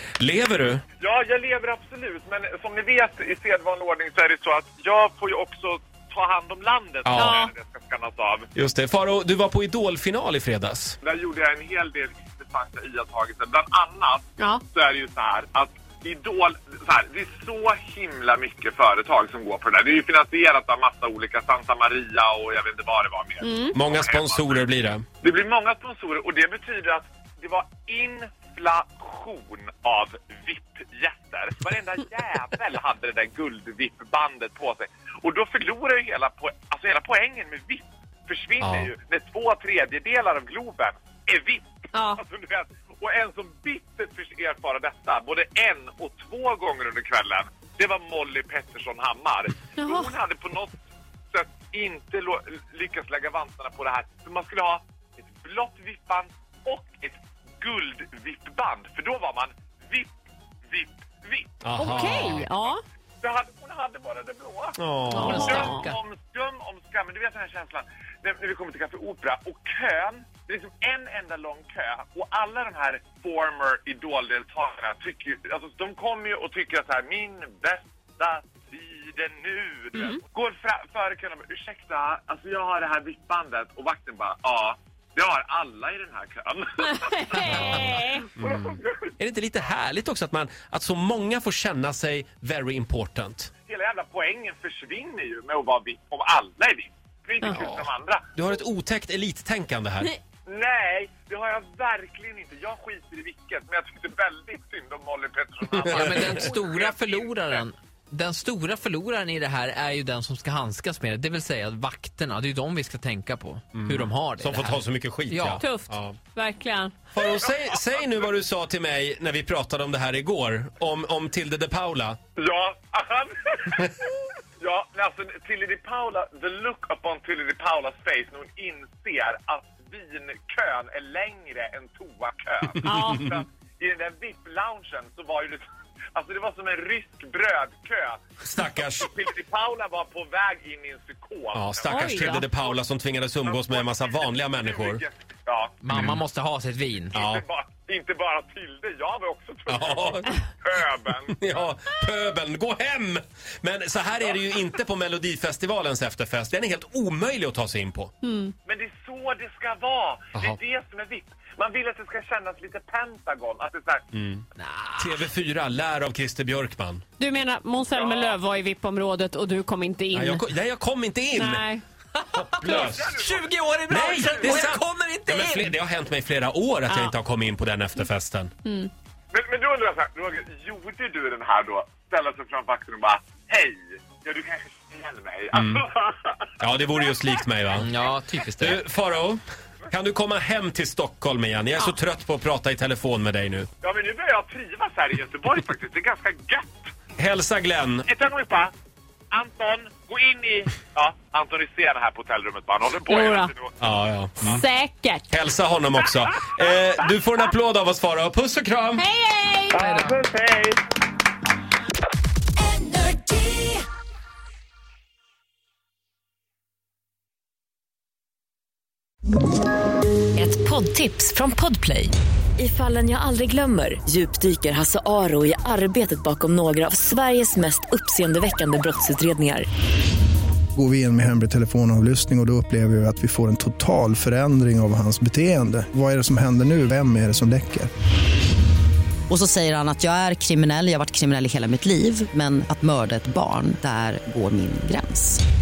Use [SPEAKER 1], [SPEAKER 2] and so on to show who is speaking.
[SPEAKER 1] Lever du?
[SPEAKER 2] Ja, jag lever absolut, men som ni vet i sedvanlig ordning så är det så att jag får ju också ta hand om landet
[SPEAKER 1] Ja.
[SPEAKER 2] när det ska skannas av.
[SPEAKER 1] Just det. Farao, du var på Idolfinal i fredags.
[SPEAKER 2] Där gjorde jag en hel del intressanta iakttagelser. Bland annat
[SPEAKER 3] Ja.
[SPEAKER 2] så är det ju så här att Idol, så här, det är så himla mycket företag som går på det där. Det är ju finansierat av massa olika, Santa Maria och jag vet inte vad det var mer.
[SPEAKER 1] Många sponsorer blir det.
[SPEAKER 2] Det blir många sponsorer och det betyder att det var inflation av VIP-gäster. Varenda jävel hade det där guld-VIP-bandet på sig. Och då förlorar ju hela, po- alltså hela poängen med VIP försvinner
[SPEAKER 1] Ja.
[SPEAKER 2] ju när två tredjedelar av Globen är VIP.
[SPEAKER 3] Ja.
[SPEAKER 2] Alltså, du vet, och en som bittert fick erfara detta både en och två gånger under kvällen, det var Molly Pettersson Hammar.
[SPEAKER 3] Jaha.
[SPEAKER 2] Hon hade på något sätt inte lo- lyckats lägga vantarna på det här. För man skulle ha ett blått vippband och ett guldvippband. För då var man vipp, vipp, vipp.
[SPEAKER 1] Aha.
[SPEAKER 3] Okej, ja.
[SPEAKER 2] Det hade, hon hade bara det blåa.
[SPEAKER 1] Åh.
[SPEAKER 3] Ja.
[SPEAKER 2] Skum
[SPEAKER 3] Stackarn.
[SPEAKER 2] om skum om skam. Men du vet den här känslan när, när vi kommer till Café Opera och kön, det är liksom en enda lång kö och alla de här former Idol-deltagarna tycker ju- alltså de kommer ju och tycker att så här, min bästa tid är nu. du vet.
[SPEAKER 3] Mm.
[SPEAKER 2] Går fra- före kön och bara, ursäkta, alltså jag har det här vippbandet och vakten bara, ja, det har alla i den här kön.
[SPEAKER 3] Hej!
[SPEAKER 1] Är det inte lite härligt också att, man, att så många får känna sig very important?
[SPEAKER 2] Hela jävla poängen försvinner ju med att vara vipp om alla är vipp. Det är inte kul som andra.
[SPEAKER 1] Du har ett otäckt elittänkande här.
[SPEAKER 2] Nej, det har jag verkligen inte. Jag skiter i vilket, men jag tyckte väldigt synd om Molly Pettersson Hammar.
[SPEAKER 4] Ja, men den stora förloraren. Den stora förloraren i det här är ju den som ska handskas med det, det vill säga vakterna. Det är ju de vi ska tänka på, hur de har
[SPEAKER 1] Mm.
[SPEAKER 4] det.
[SPEAKER 1] Som
[SPEAKER 4] det
[SPEAKER 1] får
[SPEAKER 4] här.
[SPEAKER 1] ta så mycket skit.
[SPEAKER 4] Ja.
[SPEAKER 3] Tufft,
[SPEAKER 1] Ja.
[SPEAKER 3] verkligen.
[SPEAKER 1] Farao, säg, säg nu vad du sa till mig när vi pratade om det här igår. Om, om Tilde de Paula.
[SPEAKER 2] Ja, han... ja, men alltså Tilly Di Paula, the look upon Tilly Di Paulas face när hon inser att vinkön är längre än toakön.
[SPEAKER 3] Ja.
[SPEAKER 2] För att I den där VIP-loungen så var ju det... Alltså det var som en rysk brödkö.
[SPEAKER 1] Stackars.
[SPEAKER 2] Tilly Di Paula var på väg in i en psykos.
[SPEAKER 1] Ja, stackars
[SPEAKER 3] Oj,
[SPEAKER 1] Tilde
[SPEAKER 3] ja.
[SPEAKER 1] de Paula som tvingades umgås med en massa vanliga människor.
[SPEAKER 2] Ja.
[SPEAKER 4] Mamma måste ha sitt vin.
[SPEAKER 1] Mm. Ja.
[SPEAKER 2] Inte, bara, inte bara till det, jag var också
[SPEAKER 1] Ja.
[SPEAKER 2] tvungen. Höben.
[SPEAKER 1] Ja, pöbeln, gå hem! Men så här är det ju inte på Melodifestivalens efterfest. Den är helt omöjlig att ta sig in på.
[SPEAKER 2] Men det är så det ska vara.
[SPEAKER 1] Jaha.
[SPEAKER 2] Det är det som är vitt. Man vill att det ska kännas lite Pentagon. Att det är så här,
[SPEAKER 1] Mm. TV4, lär av Christer Björkman.
[SPEAKER 3] Du menar Måns Zelmerlöw var i VIP-området och du kom inte in?
[SPEAKER 1] Nej, jag kom, nej, jag kom inte in!
[SPEAKER 3] Nej.
[SPEAKER 1] Löst.
[SPEAKER 4] 20 år i
[SPEAKER 1] Nej,
[SPEAKER 4] branschen
[SPEAKER 1] det är
[SPEAKER 4] och jag
[SPEAKER 1] sant.
[SPEAKER 4] kommer inte
[SPEAKER 1] Ja, men fler-
[SPEAKER 4] in!
[SPEAKER 1] det har hänt mig i flera år att jag
[SPEAKER 3] Ja.
[SPEAKER 1] inte har kommit in på den efterfesten.
[SPEAKER 2] men, men då undrar jag så här, Roger, gjorde du den här då? Ställa sig framför axeln och bara, hej, ja du kanske känner mig. Alltså,
[SPEAKER 1] Mm. Ja, det vore just likt mig va?
[SPEAKER 4] Ja, typiskt det.
[SPEAKER 1] Du, Farao. Kan du komma hem till Stockholm igen? Jag är så trött på att prata i telefon med dig nu.
[SPEAKER 2] ja men nu börjar jag trivas här i Göteborg faktiskt. Det är ganska gött.
[SPEAKER 1] Hälsa Glenn.
[SPEAKER 2] Ett ögonblick bara. Anton, gå in i... Ja, Anton Hysén här på hotellrummet bara. Han håller på
[SPEAKER 3] Jodå.
[SPEAKER 2] hela tiden och-
[SPEAKER 1] Ja, ja.
[SPEAKER 3] Säkert.
[SPEAKER 1] Hälsa honom också. Eh, du får en applåd av oss Farao. Puss och kram!
[SPEAKER 3] Hej, hej!
[SPEAKER 2] Ja, puss, hej.
[SPEAKER 5] Ett poddtips från Podplay. I fallen jag aldrig glömmer djupdyker Hasse Aro i arbetet bakom några av Sveriges mest uppseendeväckande brottsutredningar.
[SPEAKER 6] Går vi in med hemlig telefonavlyssning och, och då upplever vi att vi får en total förändring av hans beteende. Vad är det som händer nu? Vem är det som läcker?
[SPEAKER 7] Och så säger han att jag är kriminell, jag har varit kriminell i hela mitt liv men att mörda ett barn, där går min gräns.